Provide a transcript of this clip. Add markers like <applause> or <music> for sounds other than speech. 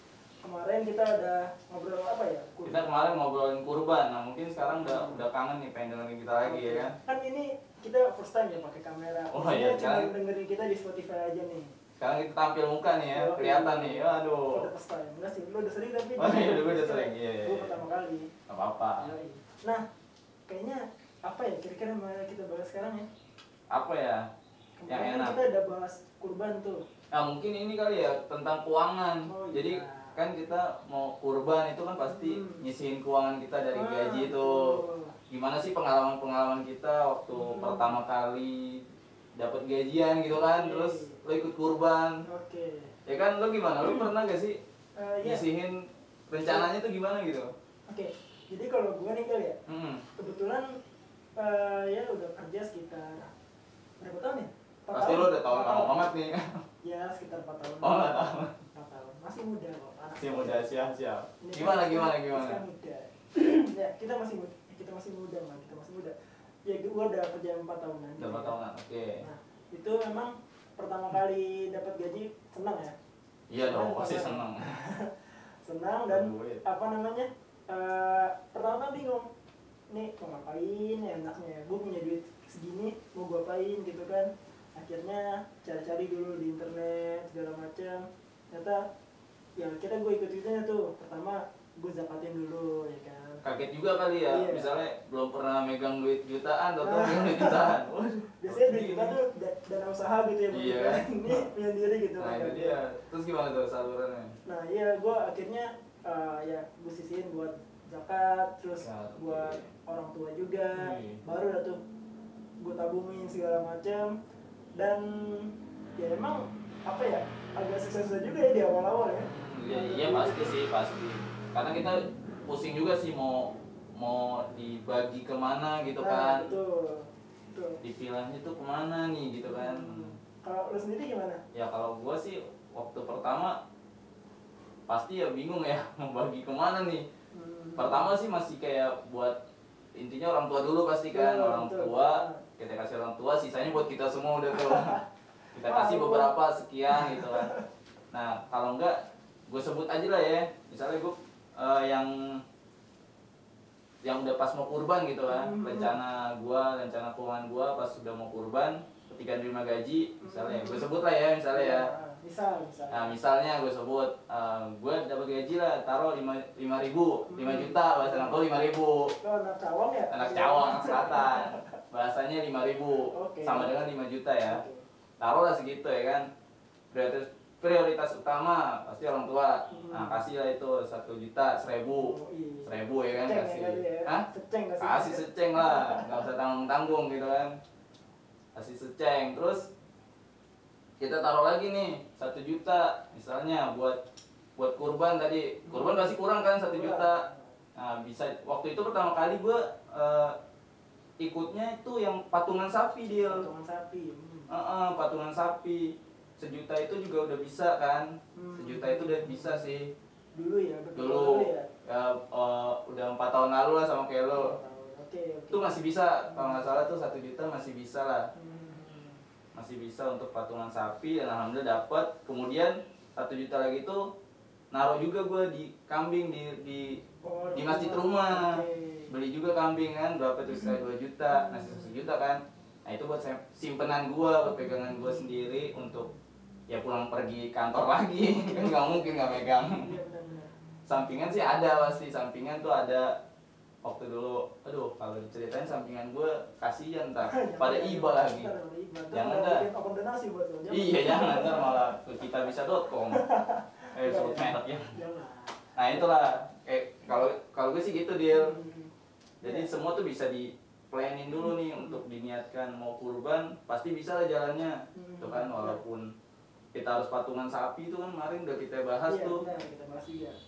Kemarin kita udah ngobrol apa ya? Kurban. Kita kemarin ngobrolin kurban. Nah, mungkin sekarang udah udah kangen nih pengen dengerin kita lagi ya kan. Kan ini kita first time ya pakai kamera. Oh, Maksudnya iya, cuma kan? dengerin kita di Spotify aja nih. Sekarang kita tampil muka nih ya, Oke. kelihatan nih. Aduh. Udah first time. Enggak sih, lu udah sering tapi. Oh, <laughs> iya, udah- udah sering. Iya, iya, Gua iya. pertama kali. Gak apa-apa. Yoi. Nah, kayaknya apa ya kira-kira yang mau kita bahas sekarang ya? Apa ya? Yang Kemarin enak. kita udah bahas kurban tuh. Nah, mungkin ini kali ya tentang keuangan. Oh, iya. Jadi kan kita mau kurban itu kan pasti Hmm. nyisihin keuangan kita dari Ah, gaji itu. betul. Gimana sih pengalaman-pengalaman kita waktu Hmm. pertama kali dapat gajian gitu kan, Oke. terus lo ikut kurban. Oke. Ya kan lo gimana? Lo pernah gak Iya sih Eh, ya. nyisihin rencananya tuh gimana gitu? Oke. Jadi kalau gua nih kali ya, Hmm. kebetulan eh, ya udah kerja sekitar berapa tahun ya? Empat Pasti lo udah tahu Empat lama banget <laughs> nih. Ya sekitar 4 tahun. Oh, nggak tahu. Empat tahun. Masih muda kok. anak Si muda siap siap. Ini Gimana kan gimana kita- gimana? kita muda. <clears throat> ya kita masih muda. Kita masih muda man. Kita masih muda. Ya gua udah kerja 4 tahunan. Udah berapa tahunan? Oke. Nah itu memang pertama kali dapat gaji senang ya. Iya dong, Senang, pasti senang. seneng. senang dan Duit. apa namanya eh, pertama bingung nih mau ngapain ya enaknya gue punya duit segini mau gue apain gitu kan akhirnya cari-cari dulu di internet segala macam ternyata ya akhirnya gue ikut ikutannya tuh pertama gue zakatin dulu ya kan Kaget juga kali ya, Iya. Ah. misalnya belum pernah megang duit jutaan, atau megang duit <laughs> jutaan. Waduh, biasanya duit gini. kita tuh da- dana usaha gitu ya Bu. Iya. <laughs> ini punya diri gitu Nah itu makanya. dia. Terus gimana tuh salurannya? Nah iya gue akhirnya eh, ya gue sisihin buat zakat terus Zakat, buat Ah, oke. orang tua juga Iya. baru dah tuh gue tabungin segala macam dan ya emang apa ya agak susah-susah juga ya di awal-awal ya Iya, iya pasti sih pasti. Karena kita pusing juga sih mau mau dibagi kemana gitu nah, kan. betul betul Dipilahnya tuh kemana nih gitu kan. Hmm. kalau lu sendiri gimana Ya kalau gua sih waktu pertama pasti ya bingung ya <laughs> mau bagi kemana nih. Hmm. pertama sih masih kayak buat intinya orang tua dulu pasti kan Betul, orang Iya, betul. tua kita kasih orang tua sisanya buat kita semua udah <laughs> tuh kita Wah, kasih ampun. beberapa sekian gitu kan nah kalau enggak gue sebut aja lah ya misalnya gue yang yang udah pas mau kurban gitu kan Hmm. rencana gua rencana keuangan gua pas sudah mau kurban ketika nerima gaji misalnya Hmm. gue sebut lah ya misalnya ya misal misal Nah, misalnya gue sebut, gue dapat gaji lah, taruh lima lima ribu, Hmm. lima juta, bahasa anak gue lima ribu, lu anak cawang ya anak cawang, anak selatan, bahasanya lima ribu, Oke. sama dengan lima juta ya, Oke. taruhlah segitu ya kan, prioritas prioritas utama pasti orang tua, nah Hmm. kasih lah itu satu juta, seribu, Oh, iya. seribu ya kan Seceng kasih, ya kali ya. Hah? Seceng kasih. kasih seceng lah nggak usah tanggung tanggung gitu kan kasih seceng terus kita taruh lagi nih satu juta misalnya buat buat kurban tadi kurban pasti kurang kan satu Kurang. juta nah bisa waktu itu pertama kali gue ikutnya itu yang patungan sapi dia Potongan sapi. Hmm. patungan sapi sejuta itu juga udah bisa kan Hmm. sejuta itu udah bisa sih Dulu ya, betul dulu ya. ya, eh, udah empat tahun lalu lah sama kayak lo Oke, oke. itu masih bisa kalau nggak salah tuh satu juta masih bisa lah Hmm. masih bisa untuk patungan sapi dan alhamdulillah dapat kemudian satu juta lagi itu naruh juga gue di kambing di di Oh, di masjid rumah Oke. beli juga kambing kan berapa tuh sekitar dua juta nasi satu juta kan nah itu buat sem- simpenan gue buat pegangan gue sendiri untuk ya pulang pergi kantor <laughs> lagi kan nggak mungkin nggak pegang Iya, benar-benar. sampingan sih ada pasti sampingan tuh ada waktu dulu aduh kalau diceritain sampingan gue kasihan tak pada Jangan- iba lagi Ntar pada iba. Ntar Jangan mau dah. bikin akun donasi buat lo, jangan. iya jangan ntar malah ke kita <laughs> bisa.com eh Iya, sebut iya. merek ya Jangan. nah itulah eh kalau kalau gue sih gitu deal Hmm. jadi Iya. Hmm. semua tuh bisa di planning dulu nih untuk diniatkan mau kurban pasti bisa lah jalannya Hmm. tuh kan walaupun kita harus patungan sapi itu kan kemarin udah kita bahas Iya, tuh benar, kita bahas juga.